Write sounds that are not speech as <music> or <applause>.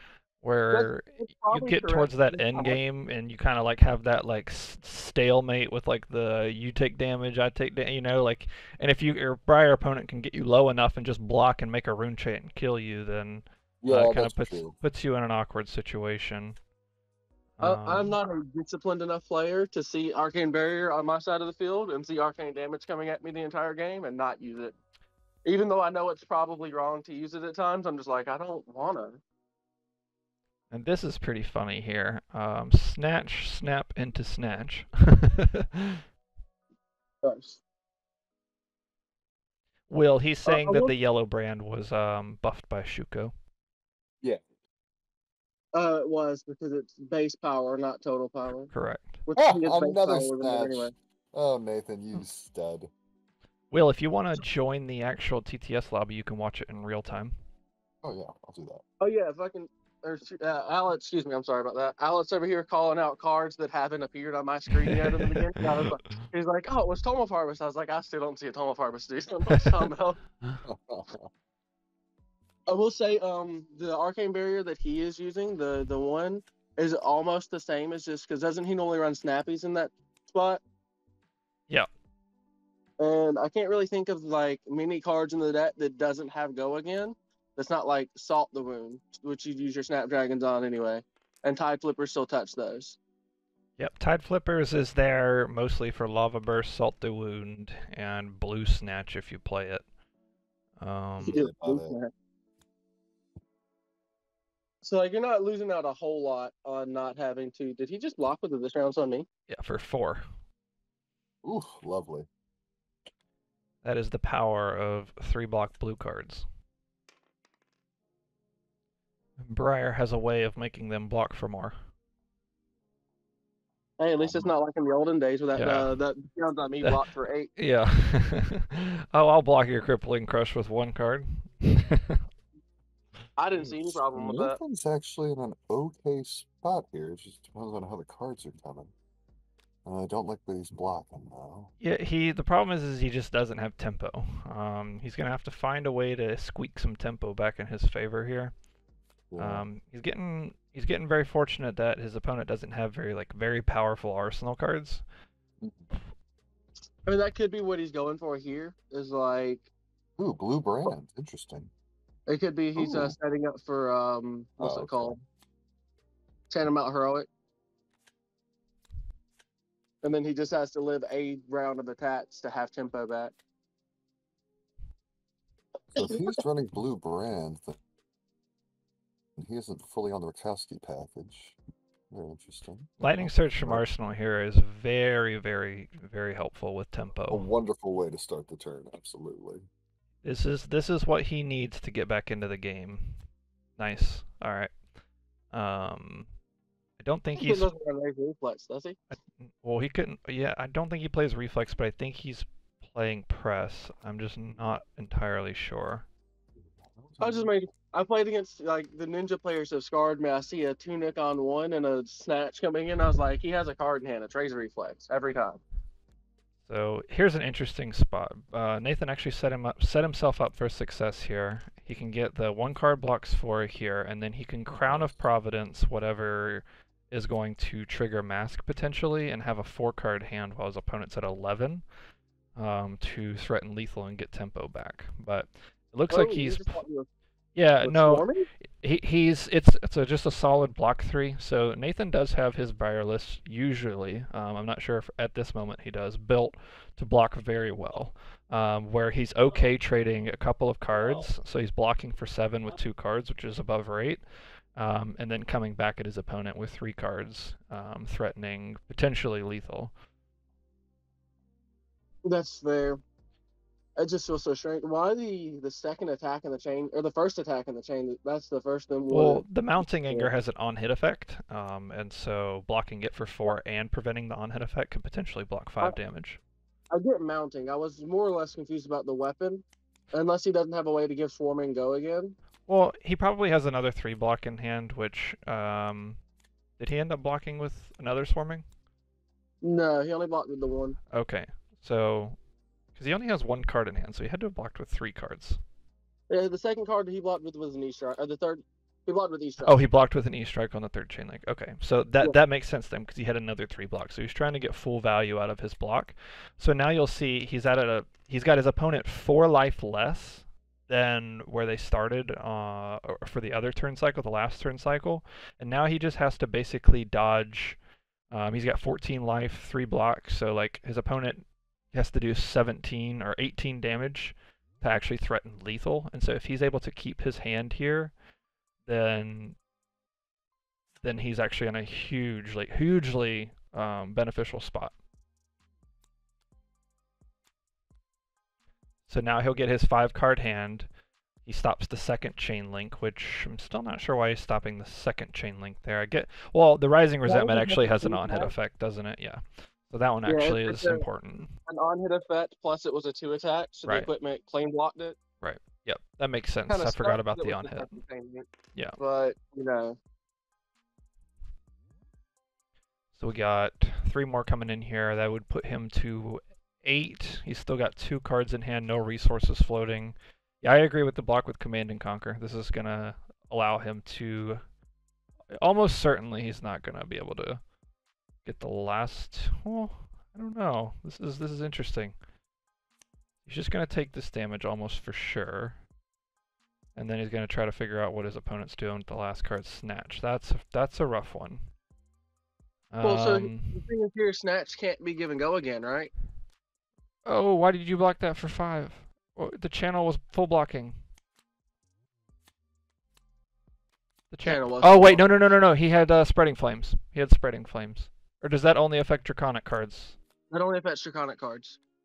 where It's you get correct towards that end game and you kind of like have that like stalemate with like the you take damage, I take damage, you know, like, and if you your Briar opponent can get you low enough and just block and make a rune chant and kill you, then uh, Yeah, it kind of puts true. puts you in an awkward situation. I, I'm Um, not a disciplined enough player to see arcane barrier on my side of the field and see arcane damage coming at me the entire game and not use it. Even though I know it's probably wrong to use it at times, I'm just like I don't wanna. And this is pretty funny here. Um, snatch, snap into snatch. Yes. <laughs> Will, he's Uh, saying that the yellow brand was um, buffed by Shuko. Uh, it was because it's base power, not total power. Correct. Which Oh, he gets base another power with it snatch. anyway. Oh, Nathan, you stud. Will, if you want to join the actual TTS lobby, you can watch it in real time. Oh, yeah, I'll do that. Oh yeah, if I can. Or, uh, Alex, excuse me, I'm sorry about that. Alex over here calling out cards that haven't appeared on my screen yet in the beginning. I was like, <laughs> he's like, oh, it was Tome of Harvest. I was like, I still don't see a Tome of Harvest, dude. <laughs> <laughs> I will say, um, the arcane barrier that he is using, the the one, is almost the same as just because doesn't he normally run snappies in that spot? Yeah. And I can't really think of like many cards in the deck that doesn't have go again. That's not like salt the wound, which you'd use your snapdragons on anyway. And tide flippers still touch those. Yep, Tide Flippers is there mostly for Lava Burst, Salt the Wound, and Blue Snatch if you play it. Um, Yeah, So like you're not losing out a whole lot on not having to. Did he just block with the this rounds on me? yeah, for four. Ooh, lovely. That is the power of three block blue cards. Briar has a way of making them block for more. Hey, at least it's not like in the olden days where that Yeah. uh, that rounds on me That- <laughs> blocked for eight. Yeah. <laughs> oh, I'll block your Crippling Crush with one card. <laughs> I didn't see any problem with that. Nathan's actually in an okay spot here. It just depends on how the cards are coming. Uh, I don't like that he's blocking though. Yeah, he. The problem is, is he just doesn't have tempo. Um, he's gonna have to find a way to squeak some tempo back in his favor here. Yeah. Um, he's getting he's getting very fortunate that his opponent doesn't have very like very powerful arsenal cards. I mean, that could be what he's going for here. Is like Ooh, blue brand. Interesting. It could be he's uh, setting up for um what's Oh, it okay. called? Tantamount heroic. And then he just has to live a round of attacks to have tempo back. So if he's <laughs> running blue brand, then he isn't fully on the Rakowski package. Very interesting. Lightning Search from Arsenal here is very, very, very helpful with tempo. A wonderful way to start the turn. Absolutely. This is this is what he needs to get back into the game. Nice. All right. Um, I don't think He he's doesn't reflex, does he? well. He couldn't. Yeah, I don't think he plays reflex, but I think he's playing press. I'm just not entirely sure. I just made. I played against like the ninja players have scarred me. I see a tunic on one and a snatch coming in. I was like, he has a card in hand. It's razor reflex every time. So here's an interesting spot. Uh, Nathan actually set him up, set himself up for success here. He can get the one card blocks for here, and then he can Crown of Providence whatever is going to trigger Mask potentially, and have a four card hand while his opponent's at 11 um, to threaten lethal and get tempo back. But it looks like Oh, you he's just thought you were- yeah no? He, he's it's it's a, just a solid block three. So Nathan does have his buyer list usually. Um, I'm not sure if at this moment he does built to block very well. Um, where he's okay trading a couple of cards, so he's blocking for seven with two cards, which is above rate, um, and then coming back at his opponent with three cards, um, threatening potentially lethal. That's fair. It just feels so strange. Why the the second attack in the chain or the first attack in the chain? That's the first then Well, the mounting anger has an on-hit effect, um, and so blocking it for four and preventing the on-hit effect could potentially block five damage. I get mounting. I was more or less confused about the weapon, unless he doesn't have a way to give swarming go again. Well, he probably has another three block in hand, which um, did he end up blocking with another swarming? No, he only blocked with the one. Okay, so because he only has one card in hand, so he had to have blocked with three cards. Yeah, the second card he blocked with was an E strike, or the third he blocked with E strike. Oh, he blocked with an E strike on the third chain link. Okay, so that Yeah. that makes sense then because he had another three blocks. So he's trying to get full value out of his block. So now you'll see he's at a he's got his opponent four life less than where they started uh, for the other turn cycle, the last turn cycle, and now he just has to basically dodge. Um, he's got 14 life, three blocks. So like his opponent has to do 17 or 18 damage to actually threaten lethal. And so if he's able to keep his hand here, then then he's actually in a hugely hugely um, beneficial spot. So now he'll get his five card hand. He stops the second chain link, which I'm still not sure why he's stopping the second chain link there. I get well, the rising resentment actually has has an on hit effect, doesn't it? Yeah. So that one actually it's is a- important. An on hit effect plus it was a two attack, so Right. the equipment plain blocked it. Right. Yep, that makes sense. I forgot about the on hit. second chain link, Yeah. But you know, So we got three more coming in here. That would put him to eight. He's still got two cards in hand, no resources floating. Yeah, I agree with the block with Command and Conquer. This is gonna allow him to. Almost certainly, he's not gonna be able to get the last. Well, I don't know. This is this is interesting. He's just gonna take this damage almost for sure. And then he's gonna try to figure out what his opponent's doing with the last card snatch. That's that's a rough one. well, so Um, the thing is here, snatch can't be given go again, right? Oh, why did you block that for five? Well, the channel was full blocking. The Channel channel. was Oh wait, no, no, no, no, no. He had uh, spreading flames. He had spreading flames. Or does that only affect draconic cards? That only affects draconic cards.